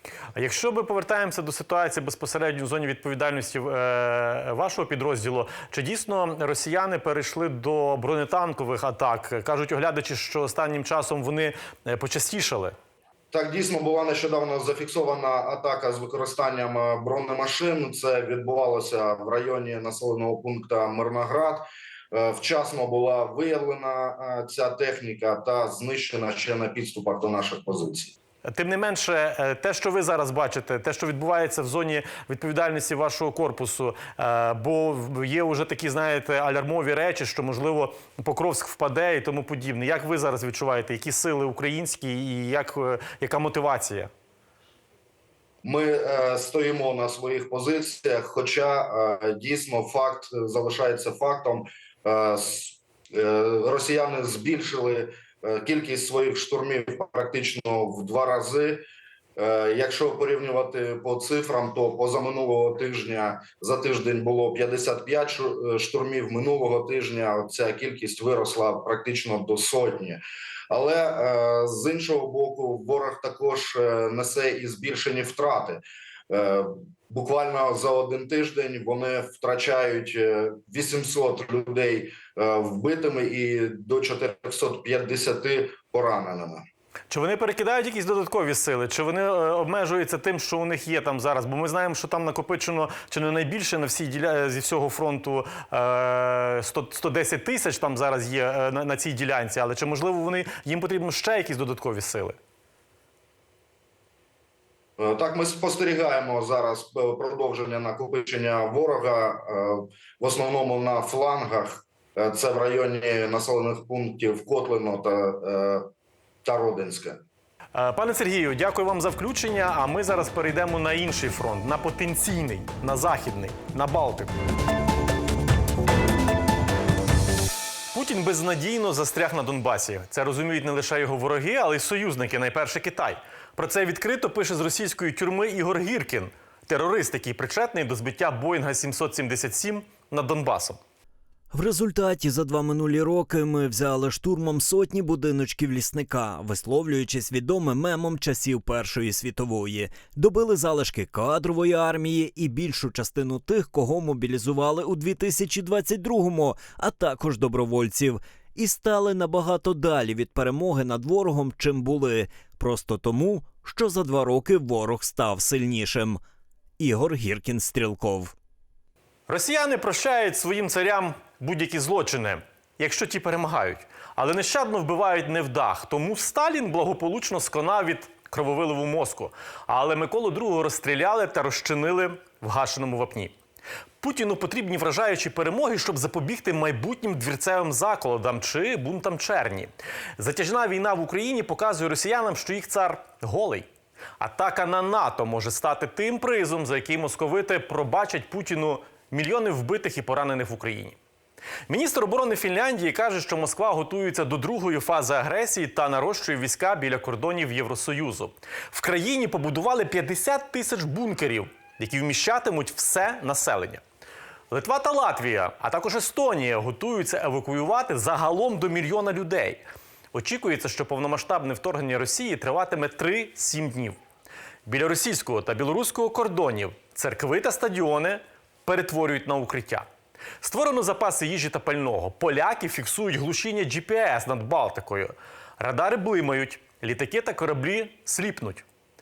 Якщо ми повертаємося до ситуації безпосередньо в зоні відповідальності е, вашого підрозділу, чи дійсно росіяни перейшли до бронетанкових атак? кажуть оглядачі, що останнім часом вони е, почастішали. Так, дійсно була нещодавно зафіксована атака з використанням е, бронемашин. Це відбувалося в районі населеного пункту Мирноград. Вчасно була виявлена ця техніка та знищена ще на підступах до наших позицій. Тим не менше, е, те, що ви зараз бачите, те, що відбувається в зоні відповідальності вашого корпусу, е, бо є вже такі, знаєте, алярмові речі, що можливо Покровськ впаде і тому подібне. Як ви зараз відчуваєте, які сили українські і як, е, яка мотивація? Ми е, стоїмо на своїх позиціях, хоча е, дійсно факт залишається фактом. Е, росіяни збільшили кількість своїх штурмів практично в два рази. Е, Якщо порівнювати по цифрам, то позаминулого тижня за тиждень було 55 шу- е, штурмів. Минулого тижня ця кількість виросла практично до сотні. Але е, з іншого боку, ворог також е, несе і збільшені втрати. Е, буквально за один тиждень вони втрачають е, 800 людей е, вбитими і до 450 пораненими. Чи вони перекидають якісь додаткові сили? Чи вони е, обмежуються тим, що у них є там зараз? Бо ми знаємо, що там накопичено чи не найбільше на всій діля... зі всього фронту е, 100, 110 тисяч там зараз є е, на цій ділянці. Але чи можливо вони їм потрібно ще якісь додаткові сили? Е, Так, ми спостерігаємо зараз е, продовження накопичення ворога е, в основному на флангах. Це в районі населених пунктів Котлино та, та Родинське. Пане Сергію, дякую вам за включення. А ми зараз перейдемо на інший фронт, на потенційний, на західний, на Балтику. Путін безнадійно застряг на Донбасі. Це розуміють не лише його вороги, але й союзники, найперше Китай. Про це відкрито пише з російської тюрми Ігор Гіркін, терорист, який причетний до збиття Боїнга 777 над Донбасом. В результаті за два минулі роки ми взяли штурмом сотні будиночків лісника, висловлюючись відомим мемом часів Першої світової, добили залишки кадрової армії і більшу частину тих, кого мобілізували у 2022-му, а також добровольців, і стали набагато далі від перемоги над ворогом, чим були, просто тому, що за два роки ворог став сильнішим. Ігор Гіркін Стрілков. Росіяни прощають своїм царям будь-які злочини, якщо ті перемагають, але нещадно вбивають невдах. Тому Сталін благополучно сконав від крововиливу мозку. Але Миколу II розстріляли та розчинили в гашеному вапні. Путіну потрібні вражаючі перемоги, щоб запобігти майбутнім двірцевим заколотам чи бунтам черні. Затяжна війна в Україні показує росіянам, що їх цар голий. Атака на НАТО може стати тим призом, за який московити пробачать Путіну мільйони вбитих і поранених в Україні. Міністр оборони Фінляндії каже, що Москва готується до другої фази агресії та нарощує війська біля кордонів Євросоюзу. В країні побудували 50 тисяч бункерів, які вміщатимуть все населення. Литва та Латвія, а також Естонія готуються евакуювати загалом до мільйона людей. Очікується, що повномасштабне вторгнення Росії триватиме 3-7 днів. Біля російського та білоруського кордонів церкви та стадіони перетворюють на укриття. Створено запаси їжі та пального. Поляки фіксують глушіння GPS над Балтикою. Радари блимають, літаки та кораблі сліпнуть.